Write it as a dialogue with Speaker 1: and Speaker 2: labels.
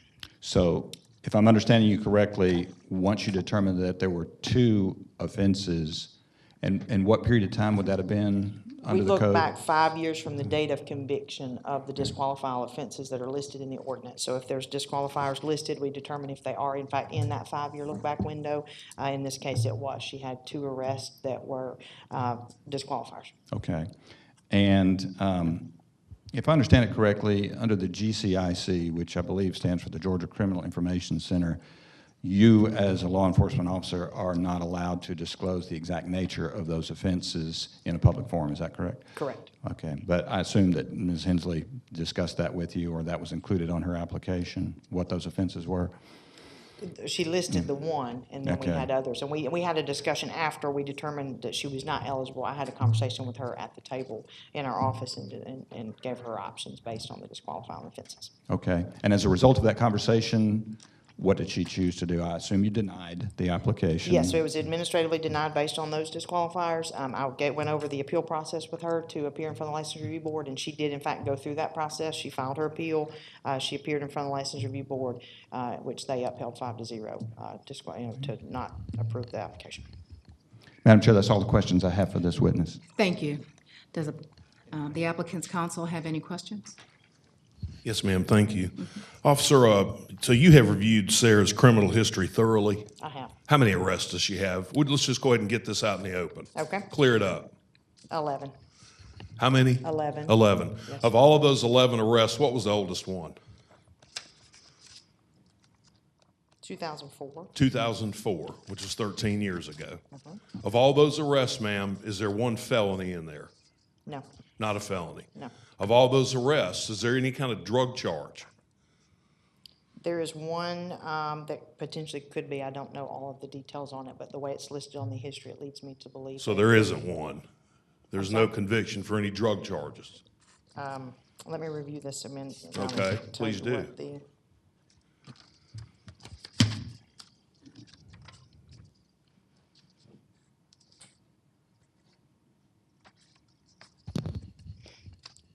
Speaker 1: So if I'm understanding you correctly, once you determined that there were two offenses, and, and what period of time would that have been
Speaker 2: We
Speaker 1: under the
Speaker 2: look
Speaker 1: code? Mm-hmm.
Speaker 2: back five years from the date of conviction of the disqualifiable offenses that are listed in the ordinance. So if there's disqualifiers listed, we determine if they are in fact in that five-year look-back window. Uh, in this case, it was. She had two arrests that were, uh, disqualifiers.
Speaker 1: Okay. And um, if I understand it correctly, under the GCIC, which I believe stands for the Georgia Criminal Information Center, you, as a law enforcement officer, are not allowed to disclose the exact nature of those offenses in a public forum. Is that correct?
Speaker 2: Correct.
Speaker 1: Okay. But I assume that Ms. Hensley discussed that with you, or that was included on her application, what those offenses were?
Speaker 2: She listed the one, and then we
Speaker 1: Mm. Okay.
Speaker 2: had others. And we, we had a discussion after we determined that she was not eligible. I had a conversation with her at the table in our office and, and, and gave her options based on the disqualifying offenses.
Speaker 1: Okay. And as a result of that conversation, what did she choose to do? I assume you denied the application.
Speaker 2: Yes, it was administratively denied based on those disqualifiers. Um, I get- went over the appeal process with her to appear in front of the License Review Board, and she did in fact go through that process. She filed her appeal. Uh, She appeared in front of the License Review Board, uh, which they upheld five to zero, uh, disqua- you know, to not approve the application.
Speaker 1: Madam Chair, that's all the questions I have for this witness.
Speaker 3: Thank you. Does uh, the applicant's counsel have any questions?
Speaker 4: Yes, ma'am, thank you. Officer, uh, so you have reviewed Sarah's criminal history thoroughly.
Speaker 2: I have
Speaker 4: How many arrests does she have? Would- Let's just go ahead and get this out in the open.
Speaker 2: Okay.
Speaker 4: Clear it up.
Speaker 2: 11.
Speaker 4: How many?
Speaker 2: Eleven.
Speaker 4: Eleven. Of all of those eleven arrests, what was the oldest one?
Speaker 2: 2004.
Speaker 4: Two thousand four, which was thirteen years ago.
Speaker 2: Uh-huh.
Speaker 4: Of all those arrests, ma'am, is there one felony in there?
Speaker 2: No,
Speaker 4: Not a felony?
Speaker 2: No.
Speaker 4: Of all those arrests, is there any kind of drug charge?
Speaker 2: there is one um, that potentially could be, I don't know all of the details on it, but the way it's listed on the history, it leads me to believe.
Speaker 4: So there isn't one. There's no conviction for any drug charges.
Speaker 2: Let me review this amendment.
Speaker 4: Okay, please do.